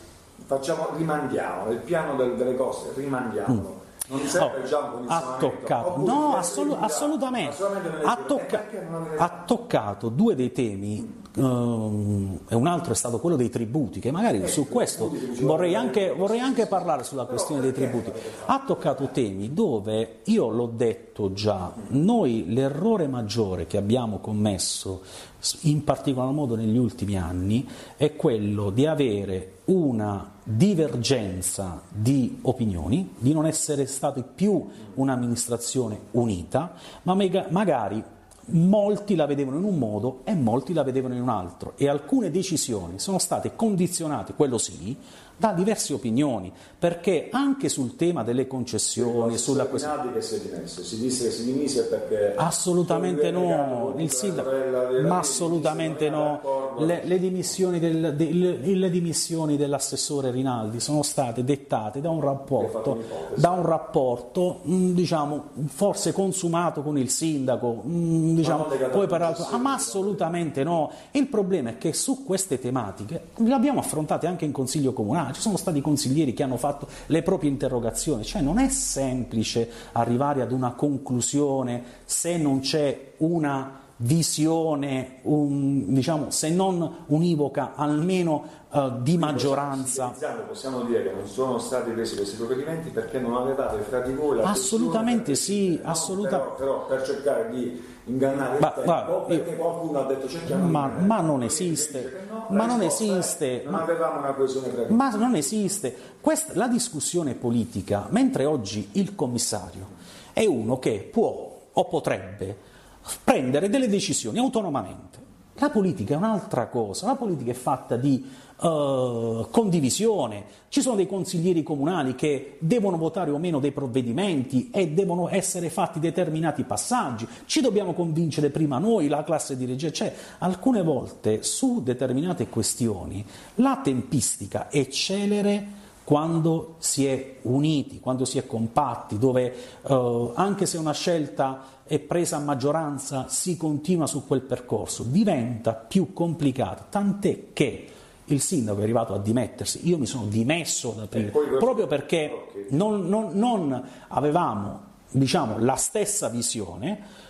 facciamo, rimandiamo, il piano del, delle cose, rimandiamolo. Mm. Non serve oh, già un ha toccato, no, assolu- assolutamente, ha, tocca- ha, toccato due dei temi e un altro è stato quello dei tributi, che magari su questo vorrei anche, vorrei anche, parlare sulla questione dei tributi. Ha toccato temi dove, io l'ho detto già, noi l'errore maggiore che abbiamo commesso in particolar modo negli ultimi anni, è quello di avere una divergenza di opinioni, di non essere stati più un'amministrazione unita, ma magari molti la vedevano in un modo e molti la vedevano in un altro. E alcune decisioni sono state condizionate, quello sì, da diverse opinioni, perché anche sul tema delle concessioni, sulla questione... che si è dimesso, si disse che si dimise perché... Assolutamente no, il sindaco, ma assolutamente no, le, le, dimissioni del, de, le, dimissioni dell'assessore Rinaldi sono state dettate da un rapporto, da un rapporto mm, diciamo, forse consumato con il sindaco, mm, diciamo, poi per altro, ah, ma assolutamente no, il problema è che su queste tematiche le abbiamo affrontate anche in Consiglio Comunale, ci sono stati consiglieri che hanno fatto le proprie interrogazioni, cioè non è semplice arrivare ad una conclusione se non c'è una visione, un, diciamo, se non univoca, almeno uh, di maggioranza. Possiamo dire che non sono stati presi questi provvedimenti perché non avevate fra di voi la Assolutamente sì, assolutamente. Però, però, per cercare di ingannare ma, il tempo, perché io, qualcuno ha detto cerchiamo ma, di ma non esiste, no, ma non esiste. Non avevamo una coesione preventiva. Ma non esiste. Questa, la discussione politica, mentre oggi il commissario è uno che può o potrebbe prendere delle decisioni autonomamente. La politica è un'altra cosa, la politica è fatta di uh, condivisione, ci sono dei consiglieri comunali che devono votare o meno dei provvedimenti e devono essere fatti determinati passaggi, ci dobbiamo convincere prima noi, la classe dirigente, cioè alcune volte su determinate questioni la tempistica è celere quando si è uniti, quando si è compatti, dove uh, anche se una scelta è presa a maggioranza, si continua su quel percorso, diventa più complicato, tant'è che il sindaco è arrivato a dimettersi, io mi sono dimesso da prima, proprio perché non, non, non avevamo diciamo, la stessa visione,